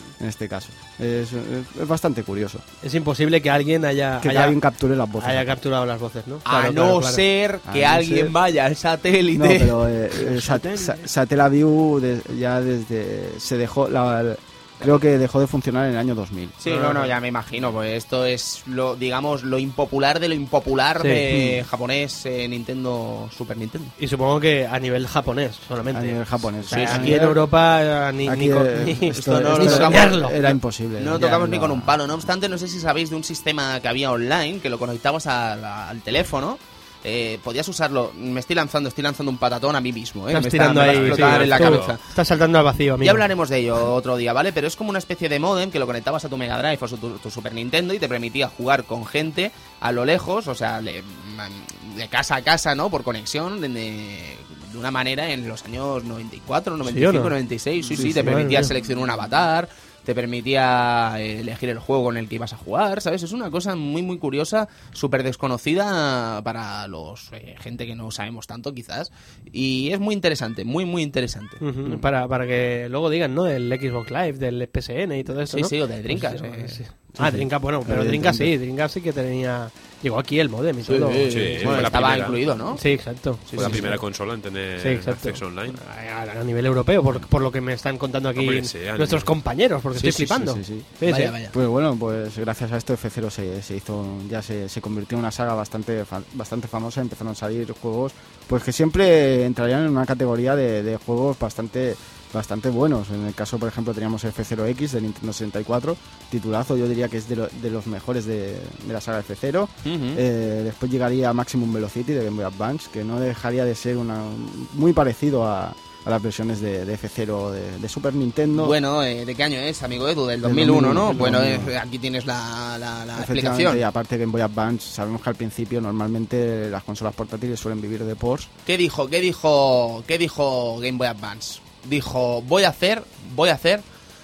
en este caso. Es, es- es bastante curioso. Es imposible que alguien haya, Que haya, alguien capture las voces. haya capturado las voces, Ah, ¿no? A Claro, no claro, claro. ser A que no alguien ser- vaya al satélite. No, pero eh, eh, Sat- Sa- Satellaview de- ya desde se dejó la- la- creo que dejó de funcionar en el año 2000. Sí, no, no, ya me imagino, pues esto es lo, digamos, lo impopular de lo impopular Sí. de japonés eh, Nintendo Super Nintendo. Y supongo que a nivel japonés solamente. A nivel japonés. O sea, Sí, sí. aquí en Europa eh, ni, Aquí, ni con- eh, ni- esto- no lo esto tocamos. soñarlo. Era imposible. No lo Ya, tocamos ni no. con un palo, no obstante, no sé si sabéis de un sistema que había online, que lo conectabas a la- al teléfono. Eh, podías usarlo, me estoy lanzando, estoy lanzando un patatón a mí mismo, eh, Estás me está- tirando me va a ahí. explotar sí, en la tú cabeza. Estás saltando al vacío, amigo. Ya hablaremos de ello otro día, ¿vale? Pero es como una especie de modem que lo conectabas a tu Mega Drive o su- tu, tu Super Nintendo y te permitía jugar con gente a lo lejos, o sea, le- man- de casa a casa, ¿no? Por conexión, de, de una manera en los años 94, 95, ¿Sí o no? 96. Sí, sí, Sí, te sí, madre permitía mía. seleccionar un avatar, te permitía eh, elegir el juego en el que ibas a jugar, ¿sabes? Es una cosa muy, muy curiosa, súper desconocida para los eh, gente que no sabemos tanto, quizás. Y es muy interesante, muy, muy interesante. Ujú, para, para que luego digan, ¿no? Del Xbox Live, del PSN y todo eso. Sí, ¿no? sí, o del Dreamcast, eh. sí. Ah, Drinka, bueno, pero Evidentemente. Drinka sí, Drinka sí que tenía. Llegó aquí el modem y todo. Sí, sí, bueno, fue la estaba primera. incluido, ¿no? Sí, exacto. Sí, Fue la sí, primera consola en tener Sí, exacto. acceso online. A, a nivel europeo, por, por lo que me están contando aquí Hombre, sí, a nuestros nivel- compañeros, porque Sí, estoy sí, flipando. sí, sí, sí. Sí, Vaya, sí. vaya. Pues bueno, pues gracias a esto F0 se, se hizo, un- ya se, se convirtió en una saga bastante, fa- bastante famosa, empezaron a salir juegos pues que siempre entrarían en una categoría de, de juegos bastante bastante buenos. En el caso, por ejemplo, teníamos F0X de Nintendo 64, titulazo, yo diría que es de, lo- de los mejores de, de la saga F0. Eh, después llegaría Maximum Velocity de Game Boy Advance, que no dejaría de ser una, muy parecido a, a las versiones de, de F0 de, de Super Nintendo. Bueno, eh, ¿de qué año es, amigo Edu? Del Del 2001, ¿no? 2001. Bueno, eh, aquí tienes la, la- la Efectivamente, explicación. Y aparte Game Boy Advance, sabemos que al principio normalmente las consolas portátiles suelen vivir de ports. ¿Qué dijo, qué dijo, qué dijo Game Boy Advance? Dijo, voy a hacer, voy a hacer